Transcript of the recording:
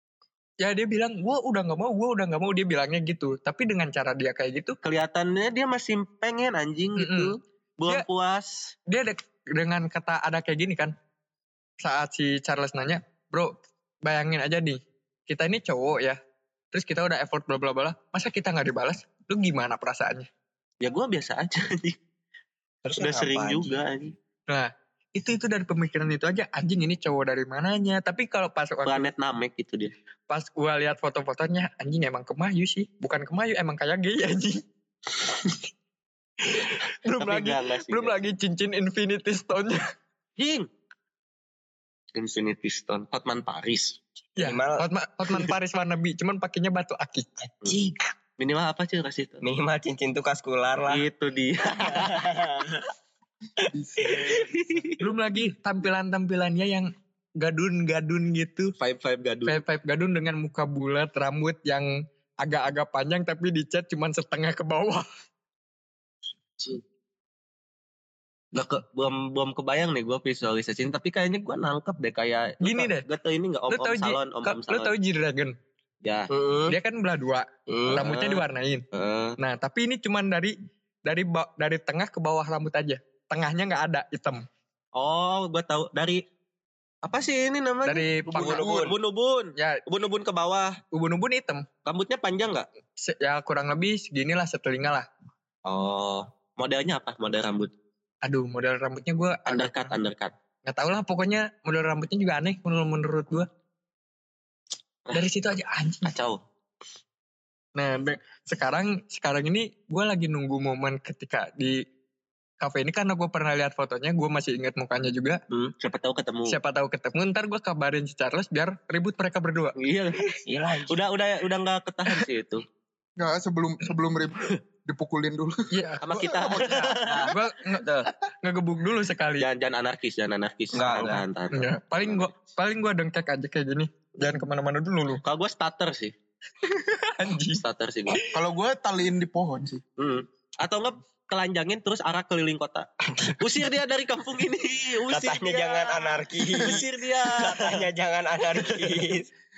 ya dia bilang gua udah nggak mau gua udah nggak mau dia bilangnya gitu tapi dengan cara dia kayak gitu kelihatannya dia masih pengen anjing gitu Dia- belum puas dia de- dengan kata ada kayak gini kan saat si Charles nanya bro bayangin aja nih kita ini cowok ya terus kita udah effort bla bla bla masa kita nggak dibalas lu gimana perasaannya ya gue biasa aja anjing Terus udah kenapa, sering anjing? juga anjing itu itu dari pemikiran itu aja anjing ini cowok dari mananya tapi kalau pas planet Namek gitu dia pas gua lihat foto-fotonya anjing emang kemayu sih bukan kemayu emang kayak gay anjing belum Tapi lagi nggak, nggak sih, ya. belum nggak. lagi cincin infinity stone-nya Hing Infinity Stone Hotman Paris ya Minimal- Hotman, Hotman Paris wannabe cuman pakainya batu akik Anjing. Hmm. minimal apa sih kasih itu Minimal cincin tuh kaskular lah. itu dia belum lagi tampilan-tampilannya yang gadun-gadun gitu vibe vibe gaduh vibe gadun dengan muka bulat rambut yang agak-agak panjang tapi dicat cuman setengah ke bawah Gak ke, belum belum kebayang nih gue visualisasiin tapi kayaknya gue nangkep deh kayak Gini deh. Gak tau ini gak om Lu om tahu Ji- salon om om lo tau salon. G-Dragon Ya. dia kan belah dua rambutnya diwarnain. Heeh. Nah, tapi ini cuman dari dari ba- dari tengah ke bawah rambut aja. Tengahnya nggak ada hitam. Oh gue tahu dari apa sih ini namanya? Dari ubun pangkal- ubun ubun ubun ya ubun ubun ke bawah. ubun-ubun hitam. Rambutnya panjang nggak? Se- ya kurang lebih seginilah setelinga lah. Oh modelnya apa? Model rambut Aduh, model rambutnya gue undercut undercut. nggak tahu lah. Pokoknya model rambutnya juga aneh menurut menurut gue. Dari situ aja anjing. Kacau. Nah, be- sekarang sekarang ini gue lagi nunggu momen ketika di kafe ini karena gue pernah lihat fotonya, gue masih ingat mukanya juga. Hmm, siapa tahu ketemu. Siapa tahu ketemu, ntar gue kabarin si Charles biar ribut mereka berdua. Iya. Gila anjing. Udah udah udah nggak ketahan sih itu. Enggak, sebelum sebelum rib- dipukulin dulu. Iya, Nah, Sama kita. gue ngegebuk dulu sekali. Jangan jangan anarkis jangan anarkis. Nggak, Tahan, nggak. tahan, tahan. Iya, paling gua paling gua dengkek aja kayak gini. Jangan kemana-mana dulu lu. Kalau gue starter sih Anjing. starter sih gue. Kalau gue taliin di pohon sih. Hmm. Atau enggak telanjangin terus arah keliling kota. Usir dia dari kampung ini. Usir Katanya dia. jangan anarkis. Usir dia. Katanya jangan anarkis.